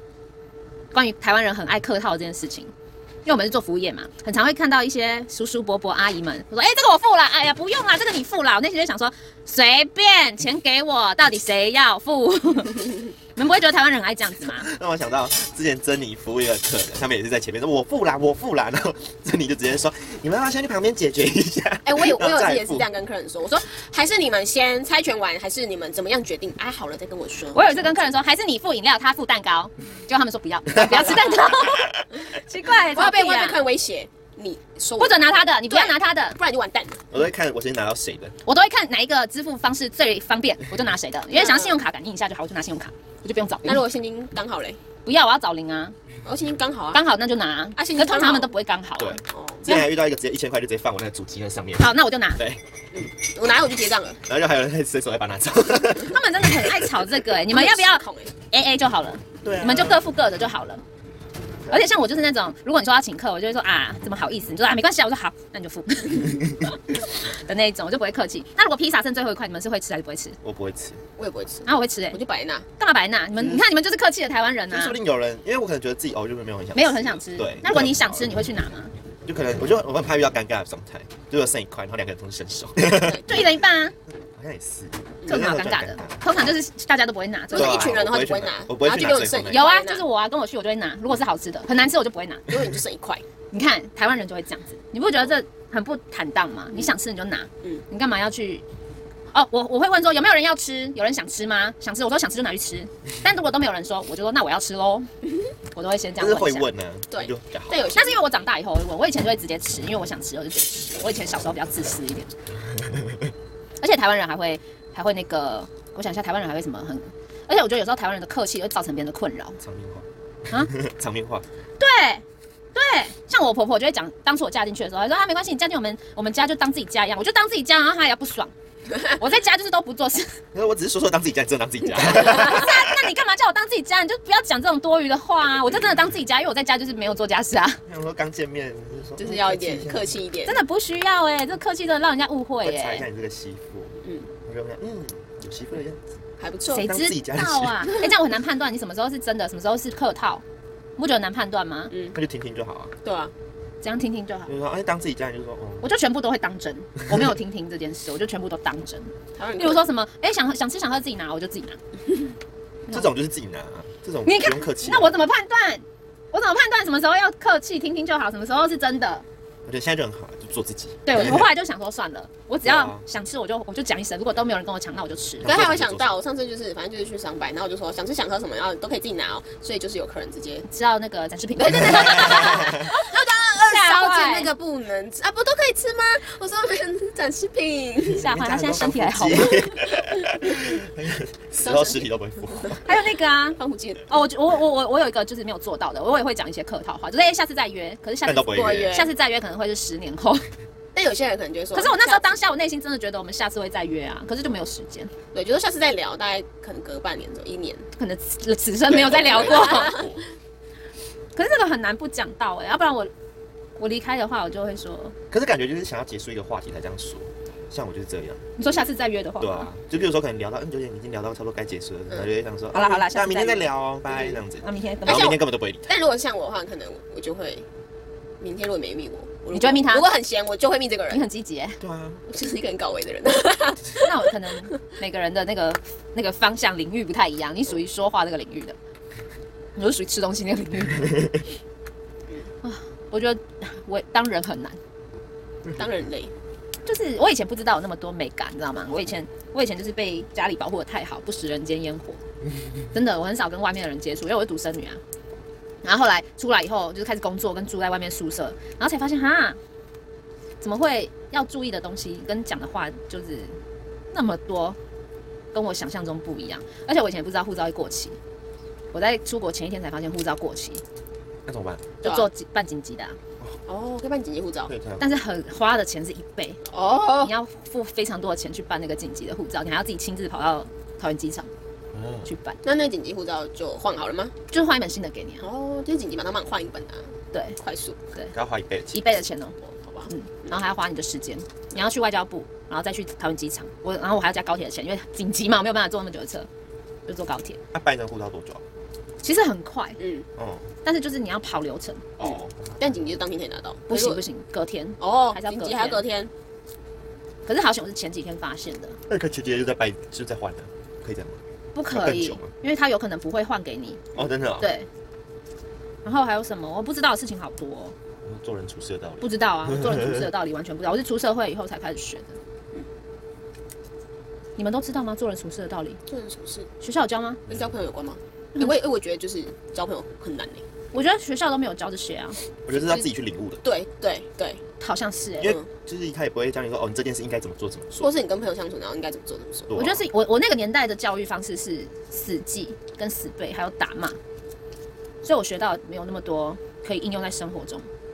关于台湾人很爱客套这件事情。因为我们是做服务业嘛，很常会看到一些叔叔伯伯阿姨们说：“哎、这个我付了，哎呀，不用啦，这个你付啦。”我内心就想说：“随便，钱给我，到底谁要付？” 你们不会觉得台湾人很爱这样子吗？ 让我想到之前珍妮服务一个客人，他们也是在前面说“我付啦，我付啦”，然后珍妮就直接说：“你们要不要先去旁边解决一下哎、我有我有再次也是付这样跟客人说，我说还是你们先猜拳完，还是你们怎么样决定？哎、好了再跟我说。我有一次跟客人说：“还是你付饮料，他付蛋糕。”结果他们说：“不要，不要吃蛋糕。” 奇怪，我要被怎我么要可以被客啊人威胁，你说我不准拿他的，你不要对拿他的。不然你就完蛋。”我都会看我先拿到谁的，我都会看哪一个支付方式最方便，我就拿谁的。因为想要信用卡感应一下就好，我就拿信用卡，我就不用找零。那如果现金刚好嘞，不要，我要找零啊，我现金刚好啊。刚好那就拿啊。啊可信是用通常卡他们都不会刚好啊。对哦，之前还遇到一个直接一千块就直接放我那个主机那上面，好，那我就拿。对，我拿我就结账啊了。然后就还有人在随手来把它拿走，他们真的很爱吵这个哎、你们要不 要他们很失控 A A 就好了？ 对啊你们就各付各的就好了。而且像我就是那种，如果你说要请客，我就会说啊，怎么好意思？你就说啊，没关系啊，我说好，那你就付 的那一种，我就不会客气。那如果披萨剩最后一块，你们是会吃还是不会吃？我不会吃。欸？我也不会吃，然后我会吃哎、我就 摆在那。干嘛白拿？你们、你看你们就是客气的台湾人嗯就啊说不，定有人，因为我可能觉得自己哦，就是没有很想，没有很想吃。对。那如果你想吃，你会去拿吗？就可能我就我很怕遇到尴尬的状态，就有剩一块，然后两个人同时伸手， 就一人一半啊，好像也是，这种好尴尬的。通常嗯就是大家都不会拿，就如是对果啊是一群人的话就不会拿，我不会然后去就拿给我剩一我不会去拿块有啊，就是我啊，跟我去我就会拿。如果是好吃的，很难吃我就不会拿。因为你就剩一块，你看台湾人就会这样子，你不觉得这很不坦荡吗？你想吃你就拿，嗯嗯，你干嘛要去？哦，我我会问说有没有人要吃，有人想吃吗？想吃，我说想吃就拿去吃。但如果都没有人说，我就说那我要吃 喽，我都会先这就样是问会一下。问呢，对就比较好。但有些那是因为我长大以后会问，我以前就会直接吃，因为我想吃我就直接吃。我以前小时候比较自私 一点，而且台湾人还会还会那个，我想一下，台湾人还会什么很，而且我觉得有时候台湾人的客气会造成别人的困扰。场面话啊， 场面话，对对，像我婆婆就会讲，当初我嫁进去的时候，她说啊没关系，你嫁进我们我们家就当自己家一样，我就当自己家，然后她也不 爽。我在家就是都不做 事，因为我只是说说当自己家，真的当自 己家。不是啊？那你干嘛叫我当自己家？你就不要讲这种多余的话啊！我就真的当自己家，因为我在家就是没有做家事啊，我说刚见面，就说就是要一点客，气一点真。的不需要哎、这客气真的让人家误嗯会客气一下我哎、查一下你这个媳妇，嗯，我就看，嗯，有媳妇的样子，还不错谁。当自知己家的道 啊？哎、这样我很难判断你什么时候是真的，什么时候是客套，你不觉得很难判断吗？嗯，那就听听就好啊。对啊，这样听听就好。就是说，哎，当自己家，你就说，哦，我就全部都会当真，我没有听听这件事，我就全部都当真。台湾人。例如说什么，哎、想想吃想喝自己拿，我就自己拿。这种就是自己拿啊，这种不你看用客气。那我怎么判断？我怎么判断什么时候要客气，听听就好，什么时候是真的？我觉得现在就很好，就做自己。对我后来就想说，算了，我只要哇想吃我就我就讲一声，如果都没有人跟我抢，那我就吃。可是还有想到，我上次就是反正就是去上班，然后我就说想吃想喝什么，然后都可以自己拿哦。所以就是有客人直接吃到那个展示品，对对对对对，烧姐那个不能吃啊，不都可以吃吗？我说我们展示 品，吓坏他，现在身体还 好吗？死后尸体都不会复活。还有那个啊，防腐剂哦，我我我我我有一个就是没有做到的，我也会讲一些客套话，就是哎、下次再约，可是下但次都不 会约约下次再约可能会是十年后， 但有些人可能就会说，可是我那时候当下我内心真的觉得我们下次会再约啊，可是就没有时间，对，就是下次再聊，大概可能隔半年左右，一年。可能此此生没有再聊过。可是这个很难不讲到哎、要不然我我离开的话，我就会说， 可是感觉就是想要结束一个话题才这样说，像我就是这样，你说下次再约的话，对啊，就比如说可能聊到嗯九点已经聊到差不多该结束了，然后就会想说，嗯好啦好啦下次再嗯那明天再聊哦，拜这样子，那明天等然而后且明我天根本都不会理他，但如果像我的话，可能我就会明天如果没密我，我如果你就会密他如果很闲，我就会密这个你人。很积极、欸，对啊，我就是一个很搞味的人， 那我可能每个人的那个那个方向领域不太一样，你属于说话那个领域的，我是属于吃东西那个领域的。 啊，我觉得 我当人很难，当然累。就是我以前不知道有那么多美感，你知道吗？我以前我以前就是被家里保护的太好，不食人间烟 火，真的，我很少跟外面的人接触，因为我是独生女啊。然后后来出来以后，就是开始工作，跟住在外面宿舍，然后才发现哈，怎么会要注意的东西跟讲的话就是那么多，跟我想象中不一样。而且我以前也不知道护照会过期，我在出国前一天才发现护照过期，那怎么办？就对啊做紧办紧急的啊、哦，可以帮你剪辑护照对啊这样但是很花的钱是一倍，哦你。要付非常多的钱去办那个紧急的护照，你还要自己亲自跑到桃园机场哦去办，那那个紧急护照就换好了吗？就是换一本新的给你啊。哦，就是紧急马上帮你换一本啊，对，快速，给他花一倍的一钱，倍的钱哦、哦好吧？嗯，然后还要花你的时间，你要去外交部，然后再去桃园机场，我然后我还要加高铁的钱，因为紧急嘛，我没有办法坐那么久的车，就坐高铁，那白人护照多久啊？其实很快，嗯，嗯，但是就是你要跑流程，哦，但紧急就当天可以拿到，哎不行可不是行，隔天。我哦，还是要紧隔急天还要隔天，可是好险我是前几天发现的，那可以直接就在白就在换的，可以这样吗？不可以要更久吗，因为他有可能不会换给你。哦，真的、哦，，嗯对。然后还有什么？我不知道的事情好多哦、嗯做人处事的道理不。知道啊，做人处事的道理完全不知道。我 是出社会以后才开始学的。你们都知道吗？做人处事的道理，做人处事学校有教吗？跟交朋友有关吗？嗯欸我也欸我觉得就是交朋友很难呢。欸我觉得学校都没有教这些啊，我觉得是他自己去领悟嗯的，对对对，好像是哎、因为就是他也不会教你说哦，你这件事应该怎么做怎么做。或是你跟朋友相处，然后应该怎么做怎么说。对啊我觉得是我我那个年代的教育方式是死记跟死背，还有打骂，所以我学到没有那么多可以应用在生活中。